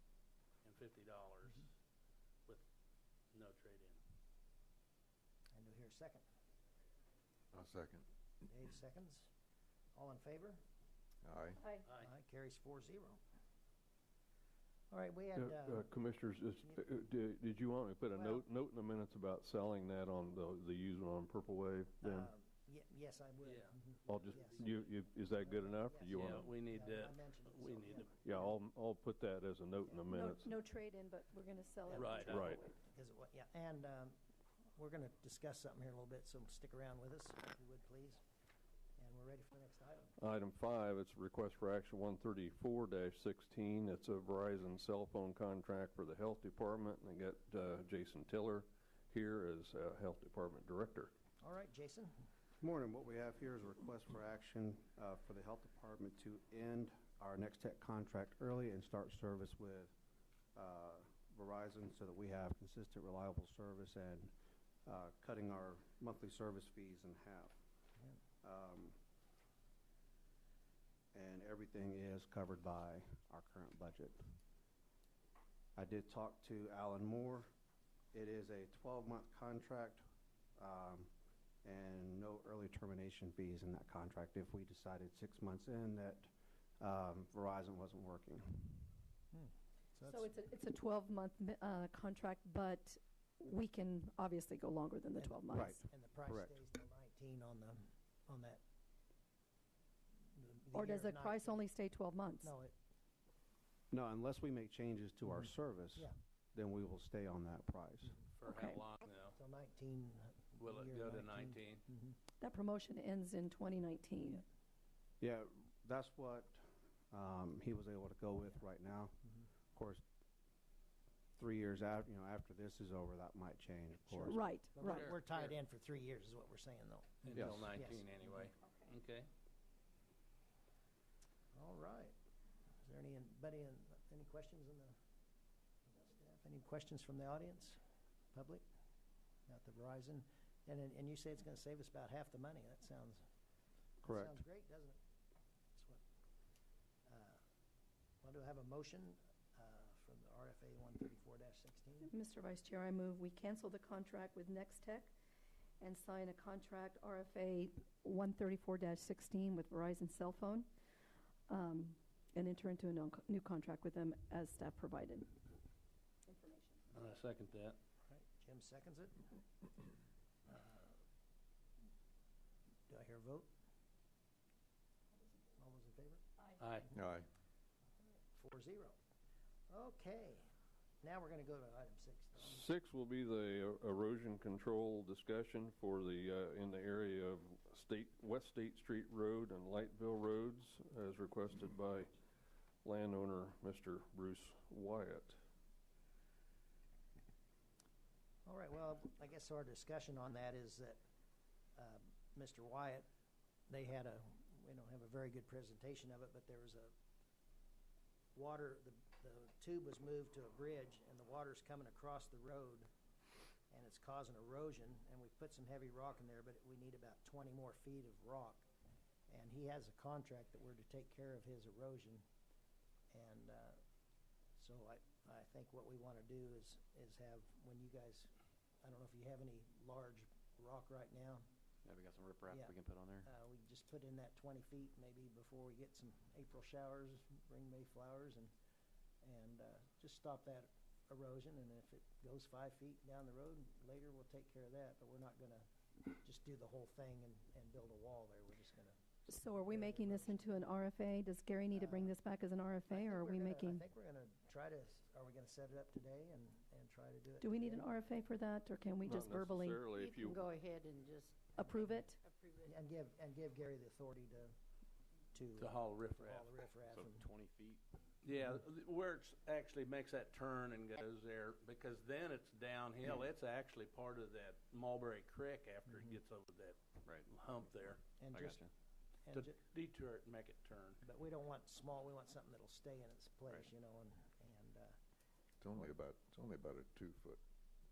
and fifty dollars with no trade-in. And do hear a second. I'll second. Dave seconds. All in favor? Aye. Aye. Aye. Carries four zero. All right, we had, Yeah, uh, uh, Commissioners, is- yeah. uh, di- did you want me to put a Well- note, note in the minutes about selling that on the, the used one on Purple Wave uh, then? ye- yes, I would. Yeah. Mhm. I'll just, yes. you, you, is that good enough? or Yes. You Yeah, want to? we need Yeah, I mentioned that, it, we so, need to, yeah. Yeah, I'll, I'll put that as a note in the No, minutes. no trade-in, but we're gonna sell it. Right. Right. Because, it wa- yeah, and um, we're going to discuss something here in a little bit, so stick around with us, if you would, please. And we're ready for the next item. Item five, it's a request for action 134-16. It's a Verizon cell phone contract for the Health Department, and I got uh, Jason Tiller here as uh, Health Department Director. All right, Jason, Morning, what we have here is a request for action uh, for the Health Department to end our Next Tech contract early and start service with uh, Verizon so that we have consistent, reliable service and uh, cutting our monthly service fees in half. Um, And everything is covered by our current budget. I did talk to Alan Moore. It is a 12-month contract um, and no early termination fees in that contract if we decided six months in that um, Verizon wasn't working. So it's a, it's a 12-month uh, contract, but we can obviously go longer than the 12 Right. months. and the price Correct. stays till 19 on the, on that. the- the Or does year the 19. price only stay 12 months? No, it, No, unless we make changes to our service, Mm-hmm. yeah, Mm-hmm. then we will stay on that price. for how Okay. long now? till 19. uh, Will it year go to nineteen? Mhm. That promotion ends in 2019. Yeah, that's what um, he was able to go with right now. Mhm. Of course, three years out, you know, after this is over, that might change, of Sure. course. Right, But right. Sure, we're- we're tied sure. in for three years is what we're saying, though. Until Yes. nineteen Yes. anyway. Okay. All right. Is there any, anybody, in- any questions in the, staff? any questions from the audience, public, about the Verizon? And, and you say it's going to save us about half the money. That sounds, that Correct. sounds great, doesn't it? That's what, uh, well, do I have a motion uh, from the RFA 134-16? Mr. Vice Chair, I move we cancel the contract with Next Tech and sign a contract RFA 134-16 with Verizon Cell Phone, um, and enter into a non- new contract with them as staff provided. Information. And I second that. All right, Jim seconds it. Uh, Do I hear a vote? All those in favor? Aye. Aye. Four zero. Okay, now we're gonna go to item six. Six will be the er, erosion control discussion for the, uh, in the area of State, West State Street Road and Lightville Roads, as requested by landowner Mr. Bruce Wyatt. All right, well, I guess our discussion on that is that, uh, Mr. Wyatt, they had a, we don't have a very good presentation of it, but there was a water, the, the tube was moved to a bridge and the water's coming across the road and it's causing erosion and we put some heavy rock in there, but we need about twenty more feet of rock. And he has a contract that we're to take care of his erosion. And, uh, so I, I think what we want to do is, is have, when you guys, I don't know if you have any large rock right now, Yeah, we got some riprap Yeah. we can put on there. uh, we just put in that twenty feet maybe before we get some April showers, bring May flowers and, and, uh, just stop that erosion and if it goes five feet down the road, later we'll take care of that, but we're not gonna just do the whole thing and, and build a wall there, we're just gonna. So are we making this into an RFA? Does Gary need to bring this back as an I RFA, think or are we're we gonna- I making, think we're gonna try to, are we gonna set it up today and, and try to do it? do we need an today? RFA for that, or can we Not just verbally necessarily if You can you- go ahead and just approve it? approve Yeah, it. And give, and give Gary the authority to, to. To haul to haul riffraff. the riffraff So and, 20 feet. Yeah, th- where it's actually makes that turn and goes there, because then it's downhill. It's actually part of that Mulberry Creek after it gets over that Right. hump there. and I just, gotcha. and To ju- detour it and make it turn. but we don't want small, we want something that'll stay in its place, Right. you know, and, and, uh, It's only about, it's only about a two-foot